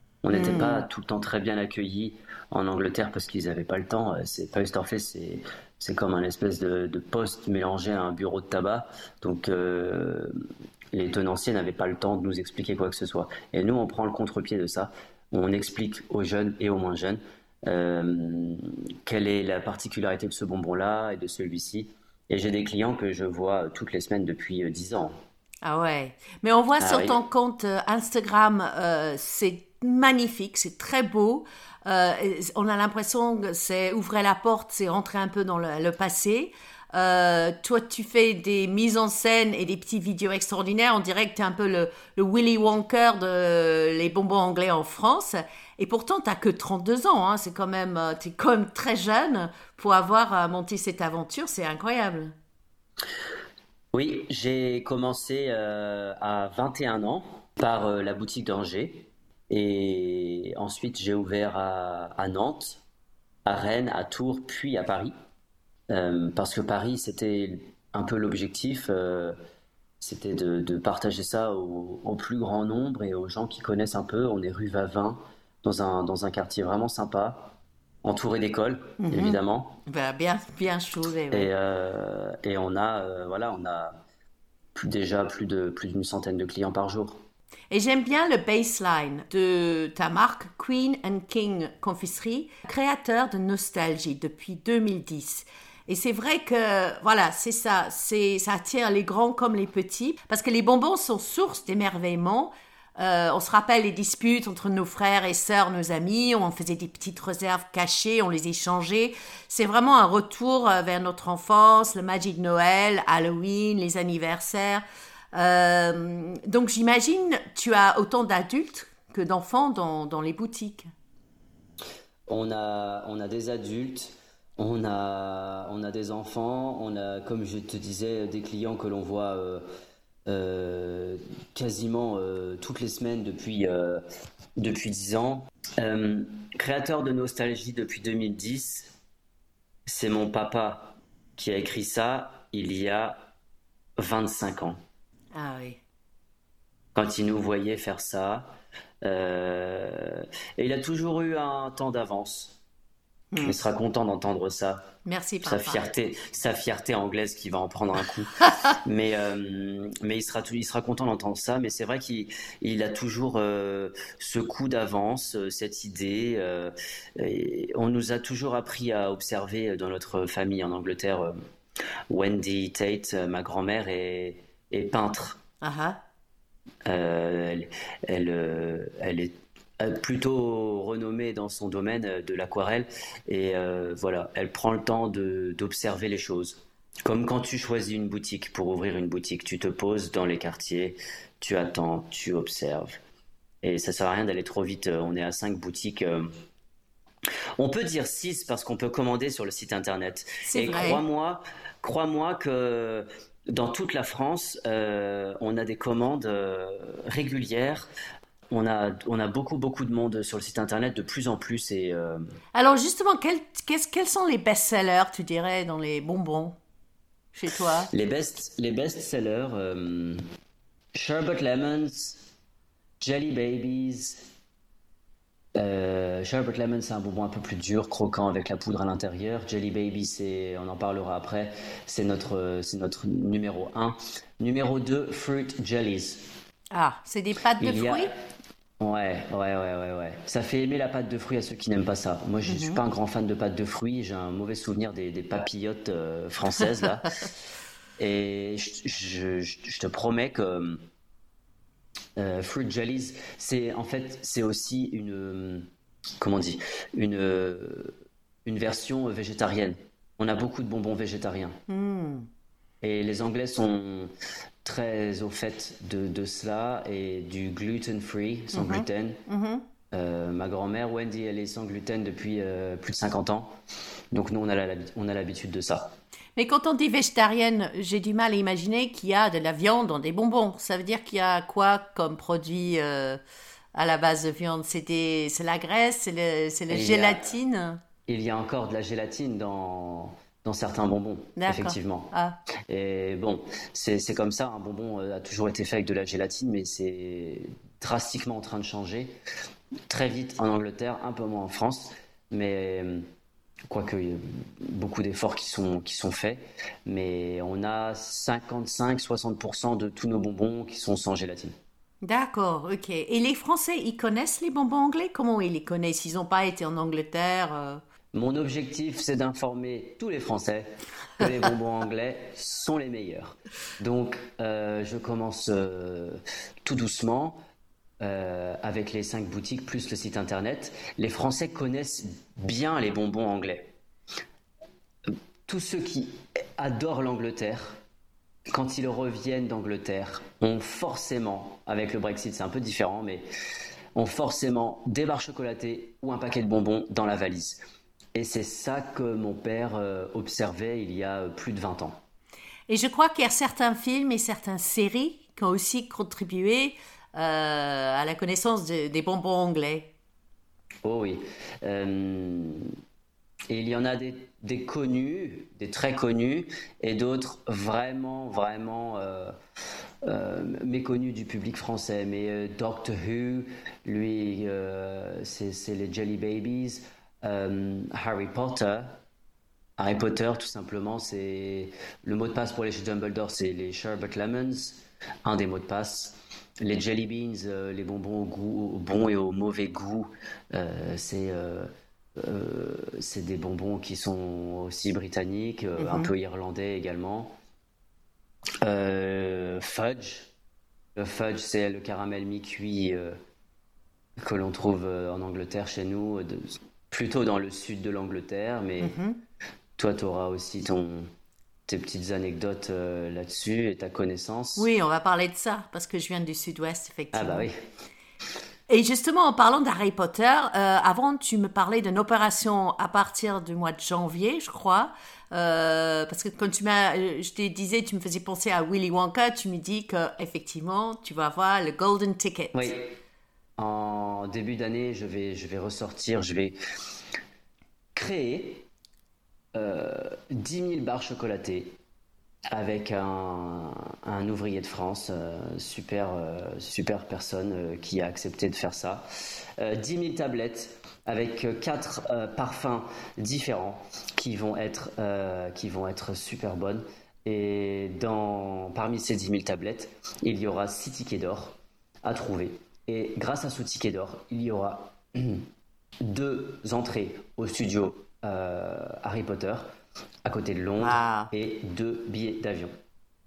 On n'était hmm. pas tout le temps très bien accueillis en Angleterre parce qu'ils n'avaient pas le temps. C'est pas c'est c'est comme un espèce de, poste mélangé à un bureau de tabac. Donc euh, les tenanciers n'avaient pas le temps de nous expliquer quoi que ce soit. Et nous, on prend le contre-pied de ça. On explique aux jeunes et aux moins jeunes euh, quelle est la particularité de ce bonbon-là et de celui-ci. Et j'ai des clients que je vois toutes les semaines depuis 10 euh, ans. Ah ouais, mais on voit ah sur ton compte euh, Instagram, c'est magnifique, c'est très beau. on a l'impression que c'est ouvrir la porte, c'est rentrer un peu dans le, passé. toi, tu fais des mises en scène et des petites vidéos extraordinaires. On dirait que tu es un peu le, Willy Wonka de les bonbons anglais en France. Et pourtant, tu que 32 ans. Hein. C'est quand même, euh, es quand même très jeune pour avoir euh, monté cette aventure. C'est incroyable. Oui, j'ai commencé euh, à 21 ans par la boutique d'Angers. Et ensuite, j'ai ouvert à, Nantes, à Rennes, à Tours, puis à Paris. parce que Paris, c'était un peu l'objectif. c'était de, partager ça au, au, plus grand nombre et aux gens qui connaissent un peu. On est rue Vavin, dans un, dans un quartier vraiment sympa, entouré d'écoles, mhm. évidemment. Bah, bien, bien choué. Et, euh, et, on a, euh, voilà, on a plus, déjà plus d'une centaine de clients par jour. Et j'aime bien le baseline de ta marque Queen and King Confiserie, créateur de nostalgie depuis 2010. Et c'est vrai que, voilà, c'est ça, c'est, ça attire les grands comme les petits, parce que les bonbons sont source d'émerveillement, euh, on se rappelle les disputes entre nos frères et sœurs, nos amis. On faisait des petites réserves cachées, on les échangeait. C'est vraiment un retour euh, vers notre enfance, le Magic Noël, Halloween, les anniversaires. Euh, donc j'imagine tu as autant d'adultes que d'enfants dans, les boutiques. On a, on a des adultes, on a, on a des enfants, on a, comme je te disais, des clients que l'on voit euh, quasiment euh, toutes les semaines depuis, depuis 10 ans. créateur de nostalgie depuis 2010, c'est mon papa qui a écrit ça il y a 25 ans. Ah oui. Quand il nous voyait faire ça. et il a toujours eu un temps d'avance. Il sera content d'entendre ça. Merci, Sa fierté, sa fierté anglaise qui va en prendre un coup. mais, euh, mais il sera, il sera content d'entendre ça. Mais c'est vrai qu'il il a toujours euh, ce coup d'avance, euh, cette idée. on nous a toujours appris à observer dans notre famille en Angleterre. Wendy Tate, ma grand-mère, est, est, peintre. Uh elle, elle, elle est euh, plutôt renommée dans son domaine euh, de l'aquarelle. Et euh, voilà, elle prend le temps d'observer les choses. Comme quand tu choisis une boutique pour ouvrir une boutique, tu te poses dans les quartiers, tu attends, tu observes. Et ça sert à rien d'aller trop vite. On est à cinq boutiques. On peut dire six parce qu'on peut commander sur le site internet. Et crois-moi, crois-moi que dans toute la France, on a des commandes régulières on a, on a beaucoup, beaucoup de monde sur le site internet, de plus en plus. Et, euh, Alors, justement, quels, quels sont les best-sellers, tu dirais, dans les bonbons chez toi? Les best-sellers, les best -sellers, euh, Sherbet Lemons, Jelly Babies, Euh, Sherbet Lemon, c'est un bonbon un peu plus dur, croquant avec la poudre à l'intérieur. Jelly Baby, c'est, on en parlera après, c'est notre, c'est notre numéro 1. Numéro 2, Fruit Jellies. Ah, c'est des pâtes de fruits? Ouais, ouais, ouais, ouais, ouais. Ça fait aimer la pâte de fruits à ceux qui n'aiment pas ça. Moi, je ne suis mhm. pas un grand fan de pâte de fruits. J'ai un mauvais souvenir des, des papillotes euh, françaises, là. Et je, je, te promets que euh, Fruit Jellies, c'est en fait, c'est aussi une, comment on dit, une, une version végétarienne. On a beaucoup de bonbons végétariens. Hmm. Et les Anglais sont très au fait de, de cela et du gluten free, sans mhm. gluten. Mhm. Euh, ma grand-mère, Wendy, elle est sans gluten depuis euh, plus de 50 ans. Donc nous, on a l'habitude de ça. Mais quand on dit végétarienne, j'ai du mal à imaginer qu'il y a de la viande dans des bonbons. Ça veut dire qu'il y a quoi comme produit euh, à la base de viande? C'est la graisse, c'est la gélatine? Il y a encore de la gélatine dans, dans certains bonbons, effectivement. Ah. Et bon, c'est comme ça, un bonbon euh, a toujours été fait avec de la gélatine, mais c'est drastiquement en train de changer. Très vite en Angleterre, un peu moins en France, mais quoique beaucoup d'efforts qui sont, qui sont faits, mais on a 55-60% de tous nos bonbons qui sont sans gélatine. D'accord, ok. Et les Français, ils connaissent les bonbons anglais? Comment ils les connaissent? Ils n'ont pas été en Angleterre euh? Mon objectif, c'est d'informer tous les Français que les bonbons anglais sont les meilleurs. Donc, euh, je commence euh, tout doucement. Euh, avec les cinq boutiques plus le site internet, les Français connaissent bien les bonbons anglais. Tous ceux qui adorent l'Angleterre, quand ils reviennent d'Angleterre, ont forcément, avec le Brexit c'est un peu différent, mais ont forcément des barres chocolatées ou un paquet de bonbons dans la valise. Et c'est ça que mon père euh, observait il y a plus de 20 ans. Et je crois qu'il y a certains films et certaines séries qui ont aussi contribué à la connaissance des bonbons anglais. Oh oui. Euh, il y en a des, des, connus, des très connus, et d'autres vraiment, vraiment euh, méconnus du public français. Mais Doctor Who, lui, c'est les Jelly Babies. Harry Potter, Harry Potter, tout simplement, c'est le mot de passe pour les chez Dumbledore, c'est les Sherbet Lemons, un des mots de passe les jelly beans, euh, les bonbons au, goût, bon et au mauvais goût, euh, c'est euh, c'est des bonbons qui sont aussi britanniques, un mhm. peu irlandais également. fudge, le fudge c'est le caramel mi-cuit que l'on trouve en Angleterre chez nous, plutôt dans le sud de l'Angleterre, mais mhm. toi tu auras aussi ton, tes petites anecdotes euh, là-dessus et ta connaissance. Oui, on va parler de ça parce que je viens du sud-ouest, effectivement. Ah bah oui. Et justement, en parlant d'Harry Potter, euh, avant tu me parlais d'une opération à partir du mois de janvier, je crois. Euh, parce que quand tu m'as, je te disais, tu me faisais penser à Willy Wonka, tu me dis que effectivement, tu vas avoir le Golden Ticket. Oui. En début d'année, je vais, je vais ressortir, je vais créer 10 euh, 000 barres chocolatées avec un, ouvrier de France, euh, super, euh, super personne qui a accepté de faire ça. 10 000 tablettes avec quatre parfums différents qui vont être, super bonnes. Et dans, parmi ces 10 000 tablettes, il y aura 6 tickets d'or à trouver. Et grâce à ce ticket d'or, il y aura deux entrées au studio Harry Potter à côté de Londres ah. et deux billets d'avion.